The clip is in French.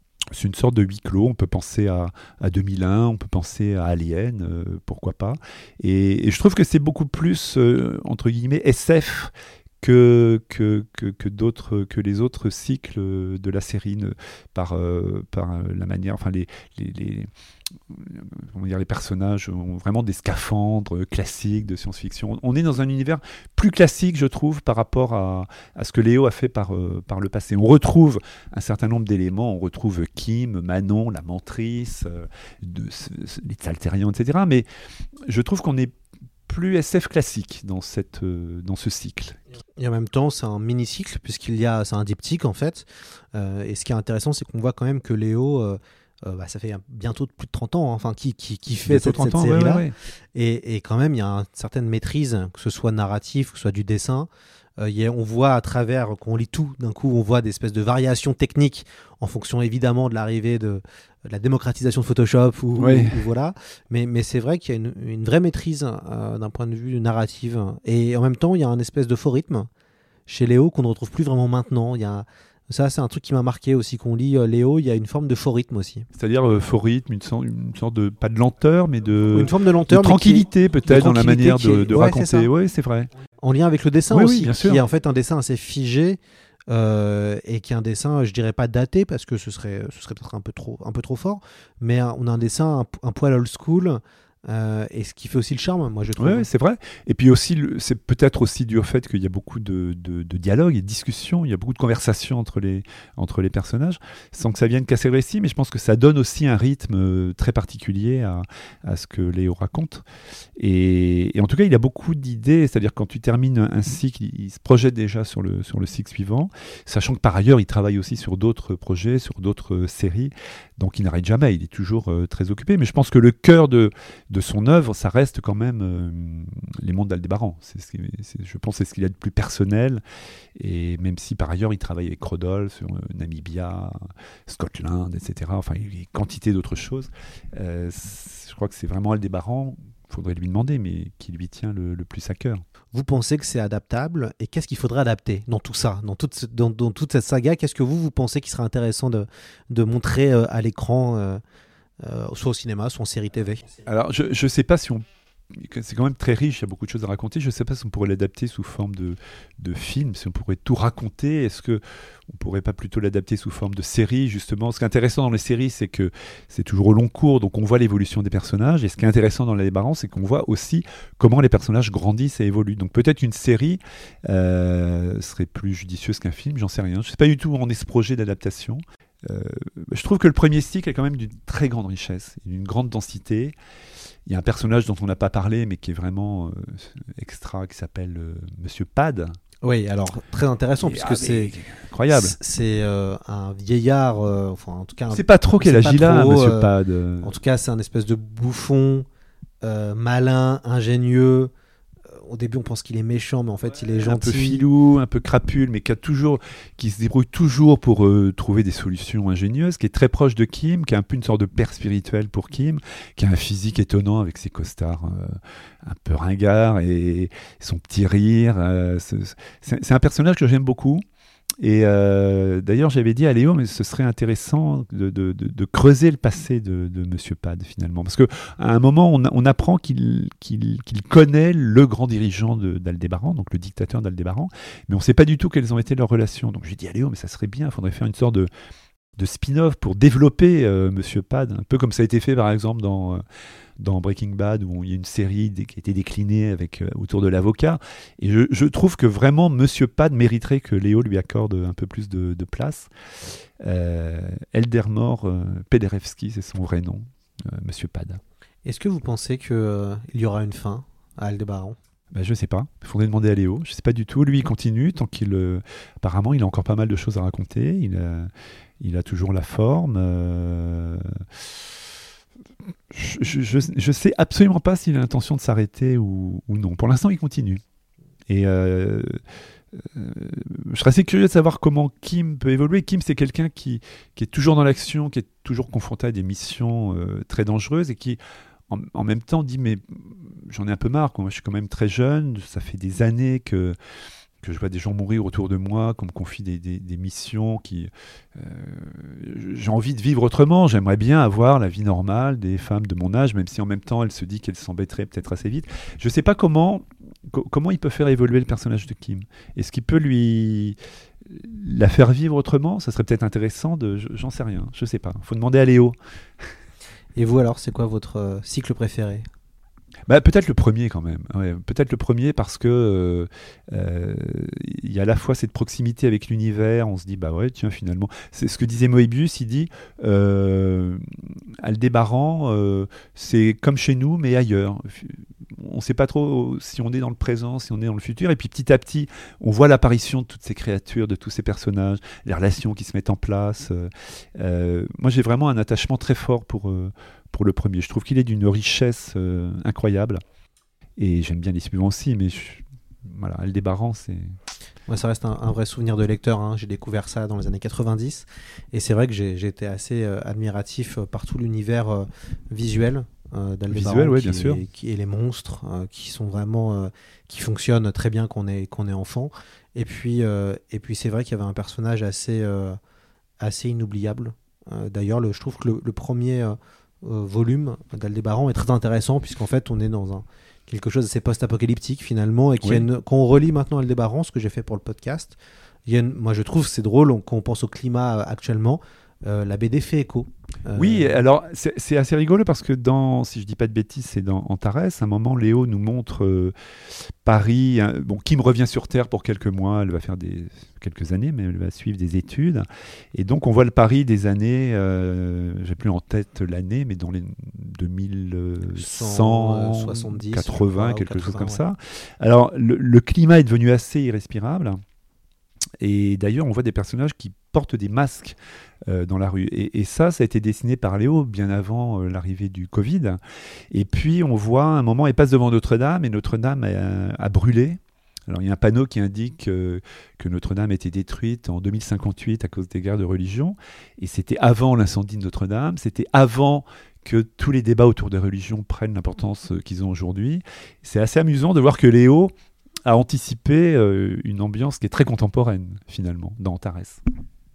une sorte de huis clos. On peut penser à, à 2001, on peut penser à Alien, euh, pourquoi pas. Et, et je trouve que c'est beaucoup plus, euh, entre guillemets, SF que, que, que, que d'autres que les autres cycles de la série par, euh, par la manière enfin les, les, les- comment dire, les personnages ont vraiment des scaphandres classiques de science-fiction. On est dans un univers plus classique, je trouve, par rapport à, à ce que Léo a fait par, euh, par le passé. On retrouve un certain nombre d'éléments. On retrouve Kim, Manon, la mentrice, euh, les Saltérians, etc. Mais je trouve qu'on est plus SF classique dans, cette, euh, dans ce cycle. Et en même temps, c'est un mini-cycle, puisqu'il y a, c'est un diptyque en fait. Euh, et ce qui est intéressant, c'est qu'on voit quand même que Léo, euh, bah, ça fait bientôt plus de 30 ans, hein, enfin, qui, qui, qui fait cette, 30 cette ouais, série-là. ouais, ouais. Et, et quand même, il y a une certaine maîtrise, que ce soit narratif, que ce soit du dessin. Euh, il y a- on voit à travers, quand on lit tout, d'un coup, on voit des espèces de variations techniques en fonction évidemment de l'arrivée de, de la démocratisation de Photoshop ou, Oui. ou voilà. Mais, mais c'est vrai qu'il y a une, une vraie maîtrise euh, d'un point de vue narratif. Et en même temps, il y a un espèce de faux rythme chez Léo qu'on ne retrouve plus vraiment maintenant. Il y a, ça, c'est un truc qui m'a marqué aussi. Qu'on lit euh, Léo, il y a une forme de faux rythme aussi. C'est-à-dire euh, faux rythme, une sorte, une sorte de pas de lenteur, mais de, Une forme de lenteur, de tranquillité peut-être dans la manière de, est- de ouais, c'est ça. raconter. Oui, c'est vrai. En lien avec le dessin Oui, oui, aussi, bien qui est en fait un dessin assez figé. euh, et qui est un dessin, je dirais pas daté parce que ce serait, ce serait peut-être un peu trop, un peu trop fort, mais on a un dessin un, un poil old school euh, et ce qui fait aussi le charme, moi je trouve. Oui, c'est vrai. Et puis aussi, c'est peut-être aussi dû au fait qu'il y a beaucoup de, de, de dialogues et de discussions, il y a beaucoup de conversations entre les, entre les personnages, sans que ça vienne casser le récit, mais je pense que ça donne aussi un rythme euh, très particulier à, à ce que Léo raconte. Et, en tout cas, il a beaucoup d'idées, c'est-à-dire quand tu termines un, un cycle, il, il se projette déjà sur le, sur le cycle suivant, sachant que par ailleurs, il travaille aussi sur d'autres projets, sur d'autres euh, séries, donc il n'arrête jamais, il est toujours euh, très occupé, mais je pense que le cœur de de son œuvre, ça reste quand même euh, les mondes d'Aldébaran. C'est ce je pense c'est ce qu'il a de plus personnel. Et même si par ailleurs il travaille avec Rodolphe sur euh, Namibia, Scotland, etc. Enfin, il y a quantité d'autres choses. je crois que c'est vraiment Aldébaran. Faudrait lui demander, mais qui lui tient le, le plus à cœur. Vous pensez que c'est adaptable et qu'est-ce qu'il faudrait adapter dans tout ça, dans toute, ce- dans, dans toute cette saga? Qu'est-ce que vous, vous pensez qu'il serait intéressant de, de montrer euh, à l'écran, euh, euh, soit au cinéma, soit en série TV Alors, je ne sais pas si on. C'est quand même très riche, il y a beaucoup de choses à raconter. Je ne sais pas si on pourrait l'adapter sous forme de, de film, si on pourrait tout raconter. Est-ce que on pourrait pas plutôt l'adapter sous forme de série, justement? Ce qui est intéressant dans les séries, c'est que c'est toujours au long cours, donc on voit l'évolution des personnages. Et ce qui est intéressant dans la débarran, c'est qu'on voit aussi comment les personnages grandissent et évoluent. Donc peut-être une série euh, serait plus judicieuse qu'un film, j'en sais rien. Je ne sais pas du tout où en est ce projet d'adaptation. Euh, je trouve que le premier cycle est quand même d'une très grande richesse, d'une grande densité. Il y a un personnage dont on n'a pas parlé, mais qui est vraiment euh, extra, qui s'appelle euh, Monsieur Pad. Oui, alors très intéressant Et- puisque ah, c'est incroyable. c'est- euh, un vieillard, enfin en tout cas. C'est pas trop quel sait âge pas il a, trop, Monsieur Pad. En tout cas, c'est un espèce de bouffon, malin, ingénieux. Au début, on pense qu'il est méchant, mais en fait, il est un peu gentil. filou, un peu crapule, mais qui, a toujours, qui se débrouille toujours pour euh, trouver des solutions ingénieuses, qui est très proche de Kim, qui a un peu une sorte de père spirituel pour Kim, qui a un physique étonnant avec ses costards euh, un peu ringards et son petit rire. euh, c'est un personnage que j'aime beaucoup. Et euh, d'ailleurs, j'avais dit à Léo, mais ce serait intéressant de, de- creuser le passé de, Monsieur Pad finalement, parce que à un moment, on, apprend qu'il connaît le grand dirigeant d'Aldébaran, donc le dictateur d'Aldébaran, mais on ne sait pas du tout quelles ont été leurs relations. Donc j'ai dit à Léo, mais ça serait bien, il faudrait faire une sorte de, de spin-off pour développer euh, Monsieur Pad, un peu comme ça a été fait par exemple dans, euh, dans Breaking Bad, où il y a une série qui a été déclinée avec, euh, autour de l'avocat. Et je, je trouve que vraiment Monsieur Pad mériterait que Léo lui accorde un peu plus de, de place. Euh, Eldermore euh, Pederewski, c'est son vrai nom, Monsieur Pad. Est-ce que vous pensez qu'il y aura une fin à Aldébaran Ben, je sais pas. Il faudrait demander à Léo. Je sais pas du tout. Lui, il continue tant qu'il. euh, apparemment, il a encore pas mal de choses à raconter. Il a, il a toujours la forme. euh, Je, je sais absolument pas s'il a l'intention de s'arrêter ou, non. Pour l'instant, il continue. Et euh, euh, je serais assez curieux de savoir comment Kim peut évoluer. Kim, c'est quelqu'un qui, est toujours dans l'action, qui est toujours confronté à des missions euh, très dangereuses et qui, en, en même temps, dit Mais j'en ai un peu marre. Moi, je suis quand même très jeune. Ça fait des années que, que je vois des gens mourir autour de moi, qu'on me confie des, missions qui. euh, j'ai envie de vivre autrement. J'aimerais bien avoir la vie normale des femmes de mon âge, même si en même temps, elle se dit qu'elle s'embêterait peut-être assez vite. Je ne sais pas comment comment il peut faire évoluer le personnage de Kim Est-ce qu'il peut lui la faire vivre autrement? Ça serait peut-être intéressant. De, j'en sais rien. Je sais pas. Faut demander à Léo. Et vous alors, c'est quoi votre euh, cycle préféré? Bah, peut-être le premier quand même. peut-être le premier parce que euh, euh, il y a à la fois cette proximité avec l'univers. On se dit bah ouais tiens finalement c'est ce que disait Moebius. Il dit euh, Aldébaran c'est comme chez nous mais ailleurs. On ne sait pas trop si on est dans le présent, si on est dans le futur. Et puis petit à petit, on voit l'apparition de toutes ces créatures, de tous ces personnages, les relations qui se mettent en place. moi j'ai vraiment un attachement très fort pour pour le premier. Je trouve qu'il est d'une richesse euh, incroyable. Et j'aime bien les suivants aussi, mais voilà, Aldébaran, c'est. Moi, ça reste un, vrai souvenir de lecteur. Hein. J'ai découvert ça dans les années 90. Et c'est vrai que j'ai été assez euh, admiratif euh, par tout l'univers visuel d'Aldébaran. bien sûr. Qui, et les monstres qui sont vraiment. qui fonctionnent très bien qu'on est, qu'on est enfant. Et puis, et puis c'est vrai qu'il y avait un personnage assez, assez inoubliable. D'ailleurs, je trouve que le premier euh, volume d'Aldébaran est très intéressant puisqu'en fait on est dans un quelque chose d'assez post-apocalyptique finalement et qui quand on relit maintenant Aldébaran, ce que j'ai fait pour le podcast, il y a moi je trouve c'est drôle quand on pense au climat actuellement, euh, la BD fait écho. Euh, oui, alors c'est assez rigolo parce que dans, si je dis pas de bêtises, c'est dans Antares, à un moment Léo nous montre euh, Paris, hein, bon, Kim revient sur Terre pour quelques mois, elle va faire des, quelques années, mais elle va suivre des études. Et donc on voit le Paris des années, j'ai plus en tête l'année, mais dans les 2170, 80, quelque chose comme ça. Alors le climat est devenu assez irrespirable. Et d'ailleurs, on voit des personnages qui portent des masques dans la rue. Et, ça, ça a été dessiné par Léo bien avant euh, l'arrivée du Covid. Et puis, on voit un moment, il passe devant Notre-Dame et Notre-Dame a, brûlé. Alors, il y a un panneau qui indique euh, que Notre-Dame a été détruite en 2058 à cause des guerres de religion. Et c'était avant l'incendie de Notre-Dame, c'était avant que tous les débats autour des religions prennent l'importance qu'ils ont aujourd'hui. C'est assez amusant de voir que Léo a anticipé euh, une ambiance qui est très contemporaine, finalement, dans Antares.